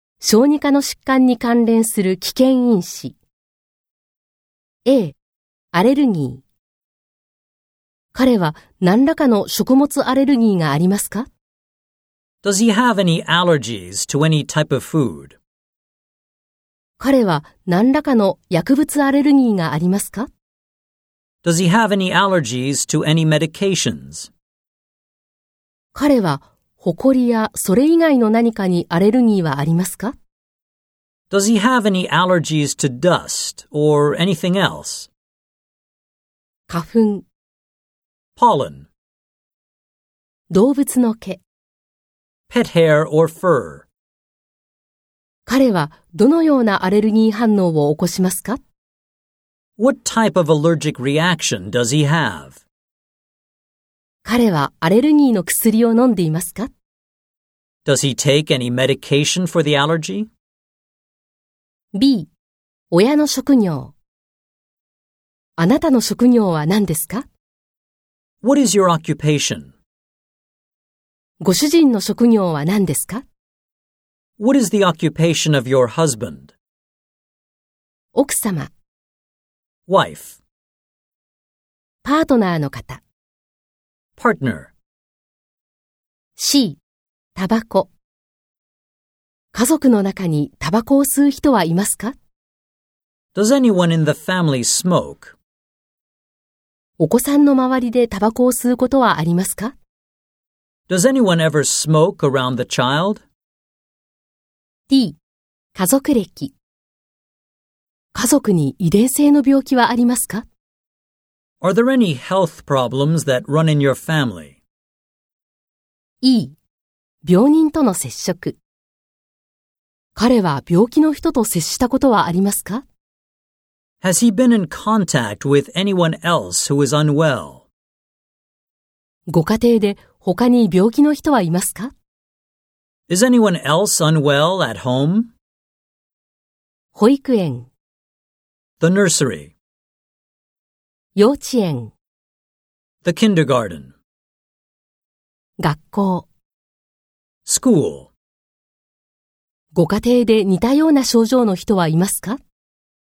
小児科の疾患に関連する危険因子。A、アレルギー。彼は何らかの食物アレルギーがありますか Does he have any allergies to any type of food? 彼は何らかの薬物アレルギーがありますか Does he have any allergies to any medications? 彼は埃やそれ以外の何かにアレルギーはありますか Does he have any allergies to dust or anything else? 花粉、 Pollen, 動物の毛。 pet hair or fur. 彼はどのようなアレルギー反応を起こしますか What type of allergic reaction does he have? 彼はアレルギーの薬を飲んでいますか Does he take any medication for the allergy? B、親の職業。あなたの職業は何ですか What is your occupation? ご主人の職業は何ですか What is the occupation of your husband? 奥様、 Wife, パートナーの方。 partner, C、タバコ。家族の中にタバコを吸う人はいますか Does anyone in the family smoke? お子さんの周りでタバコを吸うことはありますか Does anyone ever smoke around the child? ?D、家族歴。家族に遺伝性の病気はありますか Are there any health problems that run in your family? ?E、病人との接触。彼は病気の人と接したことはありますか Has he been in contact with anyone else who is unwell? ご家庭で他に病気の人はいますか Is anyone else unwell at home? 保育園、 The nursery, 幼稚園、 the kindergarten, 学校。 school. ご家庭で似たような症状の人はいますか